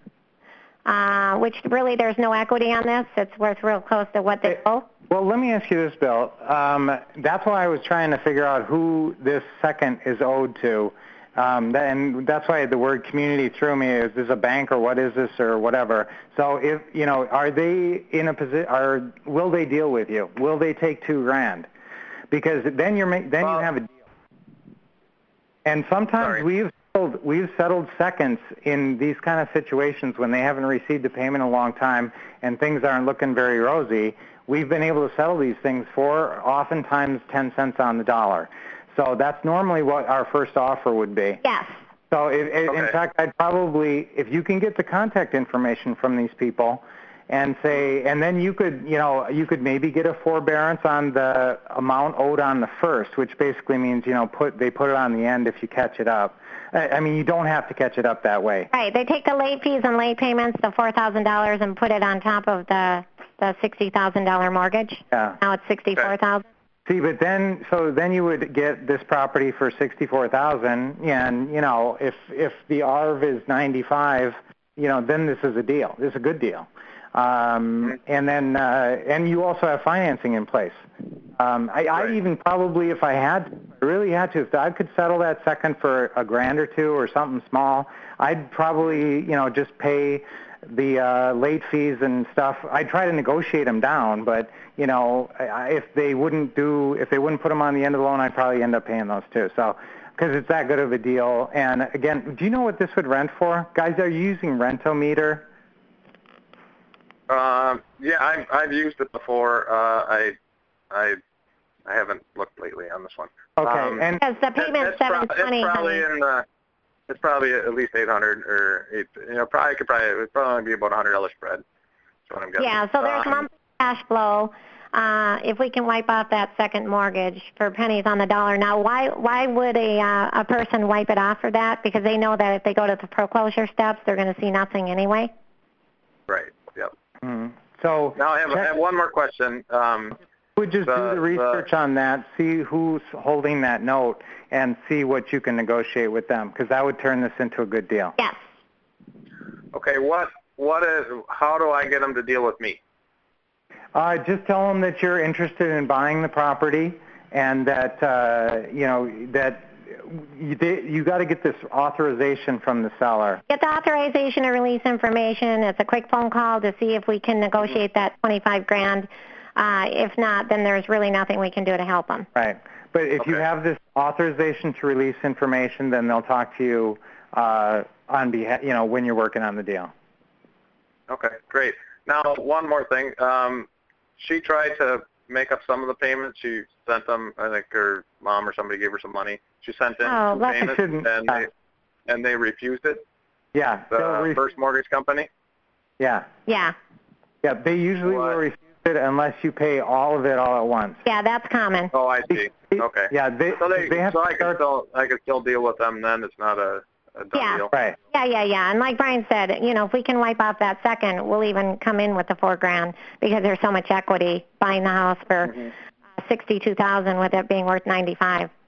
Uh, which really there's no equity on this. It's worth real close to what they owe. Well, let me ask you this, Bill. Um, that's why I was trying to figure out who this second is owed to. Um, and that's why the word community threw me. Is this a bank or what is this or whatever? So if you know, are they in a position? Are will they deal with you? Will they take two grand? Because then you're ma- then Well- you have a deal. And sometimes Sorry. we've settled, we've settled seconds in these kind of situations when they haven't received a payment in a long time and things aren't looking very rosy. We've been able to settle these things for oftentimes 10 cents on the dollar. So that's normally what our first offer would be. Yes. So it, it, in fact, I'd probably, if you can get the contact information from these people, and say, and then you could, you know, you could maybe get a forbearance on the amount owed on the first, which basically means, you know, put they put it on the end if you catch it up. I I mean, you don't have to catch it up that way. Right. They take the late fees and late payments, the four thousand dollars, and put it on top of the the sixty thousand dollar mortgage. Yeah. Now it's sixty four thousand. See, but then, so then you would get this property for sixty-four thousand, and you know, if if the ARV is ninety-five, you know, then this is a deal. This is a good deal. Um, and then, uh, and you also have financing in place. Um, I, Right. I'd even probably, if I had, I really had to, if I could settle that second for a grand or two or something small, I'd probably, you know, just pay the uh, late fees and stuff. I'd try to negotiate them down, but you know, I- I- if they wouldn't do, if they wouldn't put them on the end of the loan, I'd probably end up paying those too. So, because it's that good of a deal. And again, do you know what this would rent for, guys? Are you using Rentometer? Um, yeah, I've I've used it before. Uh, I I I haven't looked lately on this one. Okay, Um, and Because the It- payment's it's, 720 it's probably honey. in the. It's probably at least 800 or eight. You know, probably could probably it would probably be about a hundred dollar spread. That's what I'm guessing. Yeah, so there's Um, monthly cash flow. Uh, if we can wipe off that second mortgage for pennies on the dollar. Now, why why would a uh, a person wipe it off for that? Because they know that if they go to the foreclosure steps, they're going to see nothing anyway. Right. Yep. mhm. so Now I have, I have one more question. Um, would just the- do the the- research on that, see who's holding that note, and see what you can negotiate with them, because that would turn this into a good deal. Yes. okay, what what is? How do I get them to deal with me? Uh, just tell them that you're interested in buying the property, and that uh, you know that you, you got to get this authorization from the seller. Get the authorization to release information. It's a quick phone call to see if we can negotiate that 25 grand. Uh, if not, then there's really nothing we can do to help them. Right. But if you have this authorization to release information, then they'll talk to you uh, on behalf, you know, when you're working on the deal. Okay, great. Now one more thing. Um, she tried to make up some of the payments. She sent them. I think her mom or somebody gave her some money. She sent in Oh, two lucky. payments, Shouldn't- and they and they refused it. Yeah. The re- first mortgage company. yeah. Yeah. Yeah. They usually What? will refuse it unless you pay all of it all at once. Yeah, that's common. Oh, I see. Okay. Yeah. They So they, they have so to I can start. still I can still deal with them then. It's not a, a done Yeah. deal. Right. Yeah, yeah, yeah. And like Brian said, you know, if we can wipe off that second, we'll even come in with the four grand because there's so much equity buying the house for Mm-hmm. uh, sixty-two thousand with it being worth ninety-five.